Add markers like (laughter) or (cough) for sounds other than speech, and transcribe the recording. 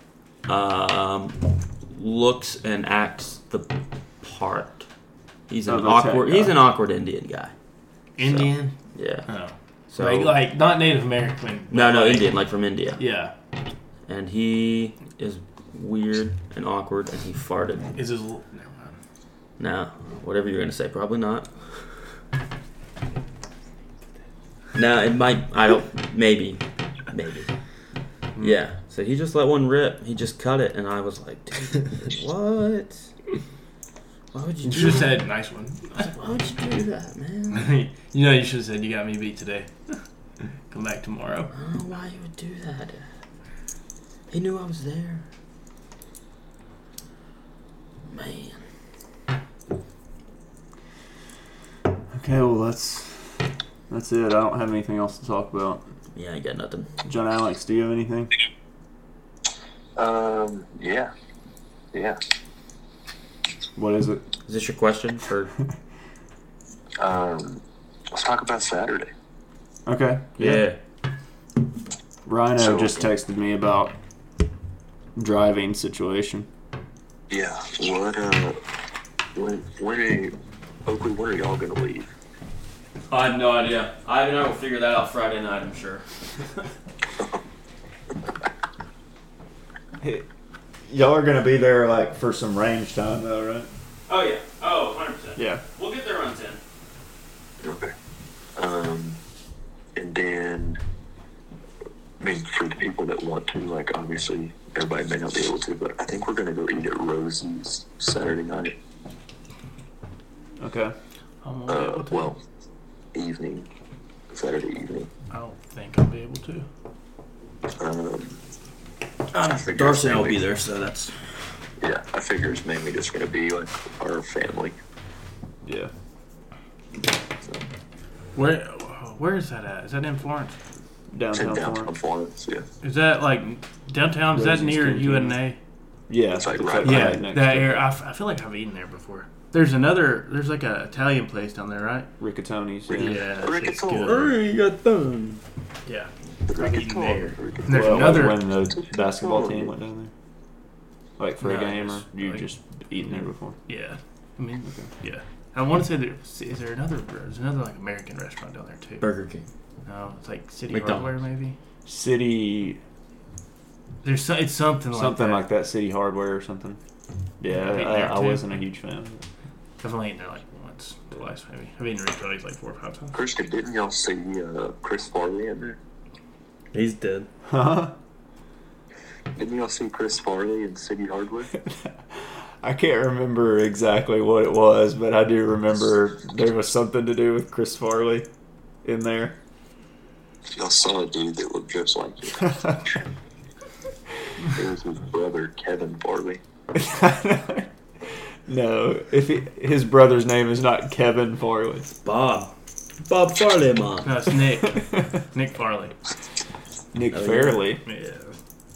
um, looks and acts the part. He's an Of a tech awkward. guy. He's an awkward Indian guy. Indian. Yeah. Oh. So like, like not Native American. no, no, like- Indian, like from India. Yeah. and he is weird and awkward and he farted. Is his l- never mind. Nah, whatever you're gonna say, probably not. nah, it might. I don't. Maybe, maybe. Hmm. Yeah. So he just let one rip. He just cut it, and I was like, dude, (laughs) what? Why would you You do should have that? said nice one. (laughs) Why would you do that, man? you know, you should have said you got me beat today. (laughs) Come back tomorrow. I don't know why you would do that. He knew I was there. Man. Okay, well that's that's it. I don't have anything else to talk about. Yeah, I ain't got nothing. John Alex, do you have anything? Um, yeah. Yeah. What is it? Is this your question for? Um, let's talk about Saturday. Okay. yeah. Rhino So- just texted me about driving situation. Yeah. What, uh, when, when are, Oakley, when are y'all going to leave? (laughs) I have no idea. I and I will figure that out Friday night. I'm sure. Y'all are gonna be there like for some range time though, right? (laughs) Oh yeah. Oh, 100 percent. Yeah. We'll get there on ten. Okay. Um, and then, I mean, for the people that want to, like, obviously, everybody may not be able to, but I think we're going to go eat at Rosie's Saturday night. Okay. I'm gonna be Uh, able to. well, evening, Saturday evening. I don't think I'll be able to. Um, Darcy will be there, so that's. yeah, I figure it's mainly just going to be like our family. Yeah. Where where is that at? Is that in Florence? It's in Downtown downtown Florence. Florence, yeah. Is that like downtown? Is that Rosie's near Cantina. UNA? Yeah. It's like it's right like Yeah, Yeah, right next that to area. I, f- I feel like I've eaten there before. There's another. There's like a Italian place down there, right? Riccatoni's. Yeah, Yeah. that shit's good. Riccatoni. Yeah, Rick eating there. Rick- There's Well, another- like when the basketball team went down there, like for a No, game, or just you like- just eaten there before. yeah. I mean, yeah. I want to say there see, is there another. There's another like American restaurant down there too. Burger King. No, it's like City McDonald's. Hardware maybe. City There's so, it's something like something that. like that. City Hardware or something. Yeah, I've eaten I, there, I too. wasn't a huge fan. I've only eaten there like once, twice maybe. I've eaten Riccatoni's like four or five times. Christian, didn't y'all see uh, Chris Farley in there? He's dead. Huh? Didn't y'all see Chris Farley in City Hardware? (laughs) I can't remember exactly what it was, but I do remember there was something to do with Chris Farley in there. (laughs) y'all saw a dude that looked just like him. It was his brother, Kevin Farley. no, if he, his brother's name is not Kevin Farley. Bob. Bob Farley, man. (laughs) No, it's (laughs) Nick. Nick Farley. Nick Oh, yeah. Fairley. Yeah,